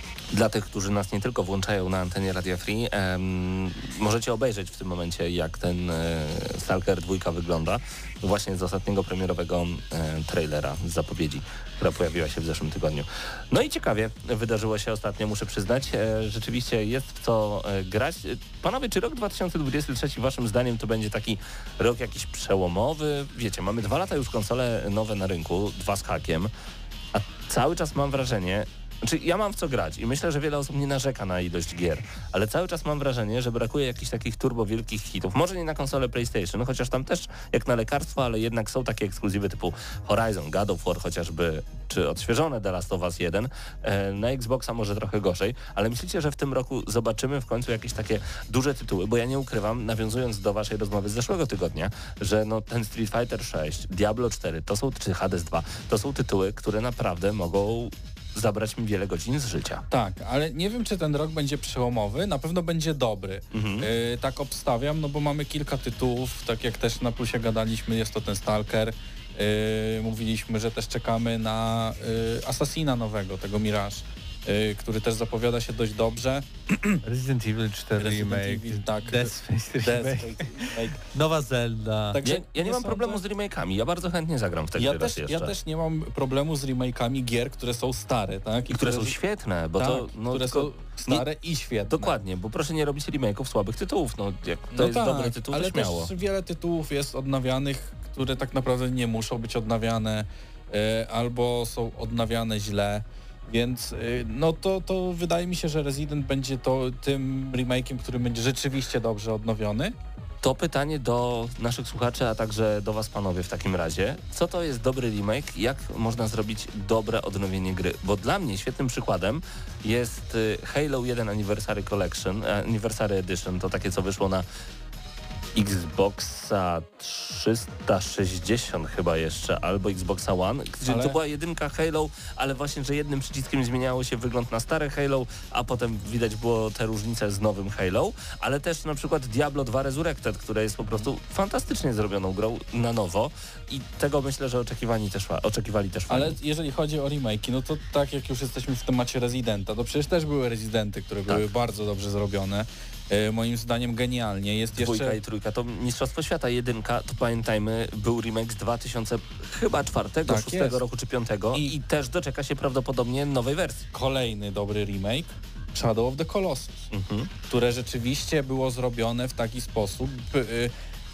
Dla tych, którzy nas nie tylko włączają na antenie Radia Free, em, możecie obejrzeć w tym momencie, jak ten e, Stalker 2 wygląda. Właśnie z ostatniego premierowego e, trailera, z zapowiedzi, która pojawiła się w zeszłym tygodniu. No i ciekawie wydarzyło się ostatnio, muszę przyznać. E, rzeczywiście jest w co e, grać. Panowie, czy rok 2023 waszym zdaniem to będzie taki rok jakiś przełomowy? Wiecie, mamy dwa lata już konsole nowe na rynku, dwa z hakiem, a cały czas mam wrażenie, znaczy ja mam w co grać i myślę, że wiele osób nie narzeka na ilość gier, ale cały czas mam wrażenie, że brakuje jakichś takich turbo wielkich hitów. Może nie na konsolę PlayStation, chociaż tam też jak na lekarstwo, ale jednak są takie ekskluzywy typu Horizon, God of War chociażby, czy odświeżone The Last of Us 1. E, Na Xboxa może trochę gorzej, ale myślicie, że w tym roku zobaczymy w końcu jakieś takie duże tytuły, bo ja nie ukrywam, nawiązując do waszej rozmowy z zeszłego tygodnia, że no ten Street Fighter 6, Diablo 4, to są, czy Hades 2, to są tytuły, które naprawdę mogą zabrać mi wiele godzin z życia. Tak, ale nie wiem, czy ten rok będzie przełomowy, na pewno będzie dobry. Mhm. Yy, tak obstawiam, no bo mamy kilka tytułów, tak jak też na plusie gadaliśmy, jest to ten Stalker. Yy, mówiliśmy, że też czekamy na yy, Assassina nowego, tego Mirage, który też zapowiada się dość dobrze. Resident Evil 4 Resident remake, Evil, tak. Dead Space Death remake, remake. nowa Zelda. Także Ja, ja nie mam sądzę- problemu z remake'ami, ja bardzo chętnie zagram w te ja gry też, jeszcze. ja też nie mam problemu z remake'ami gier, które są stare, tak? I które są świetne, bo tak, to... No, które tylko- są stare i świetne. Dokładnie, bo proszę nie robić remake'ów słabych tytułów. No, jak to no jest tak, dobry tytuł, ale to śmiało. też wiele tytułów jest odnawianych, które tak naprawdę nie muszą być odnawiane e, albo są odnawiane źle. Więc e, no to, to wydaje mi się, że Resident będzie to tym remake'iem, który będzie rzeczywiście dobrze odnowiony. To pytanie do naszych słuchaczy, a także do Was panowie w takim razie. Co to jest dobry remake? Jak można zrobić dobre odnowienie gry? Bo dla mnie świetnym przykładem jest y, Halo 1 Anniversary Collection, e, Anniversary Edition, to takie co wyszło na Xboxa 360 chyba jeszcze, albo Xboxa One, gdzie Ale- to była jedynka Halo, ale właśnie, że jednym przyciskiem zmieniało się wygląd na stare Halo, a potem widać było te różnice z nowym Halo, ale też na przykład Diablo 2 Resurrected, które jest po prostu fantastycznie zrobioną grą na nowo i tego myślę, że oczekiwani też, oczekiwali też Ale fani. jeżeli chodzi o remake'i, no to tak jak już jesteśmy w temacie Residenta, to przecież też były Residenty, które Tak. były bardzo dobrze zrobione. E, moim zdaniem genialnie. Jest Dwójka jeszcze... i trójka to Mistrzostwo Świata. Jedynka, to pamiętajmy, był remake z 2000 chyba czwartego, Tak szóstego roku czy piątego I, I- też doczeka się prawdopodobnie nowej wersji. Kolejny dobry remake, Shadow of the Colossus, Mhm. które rzeczywiście było zrobione w taki sposób, y,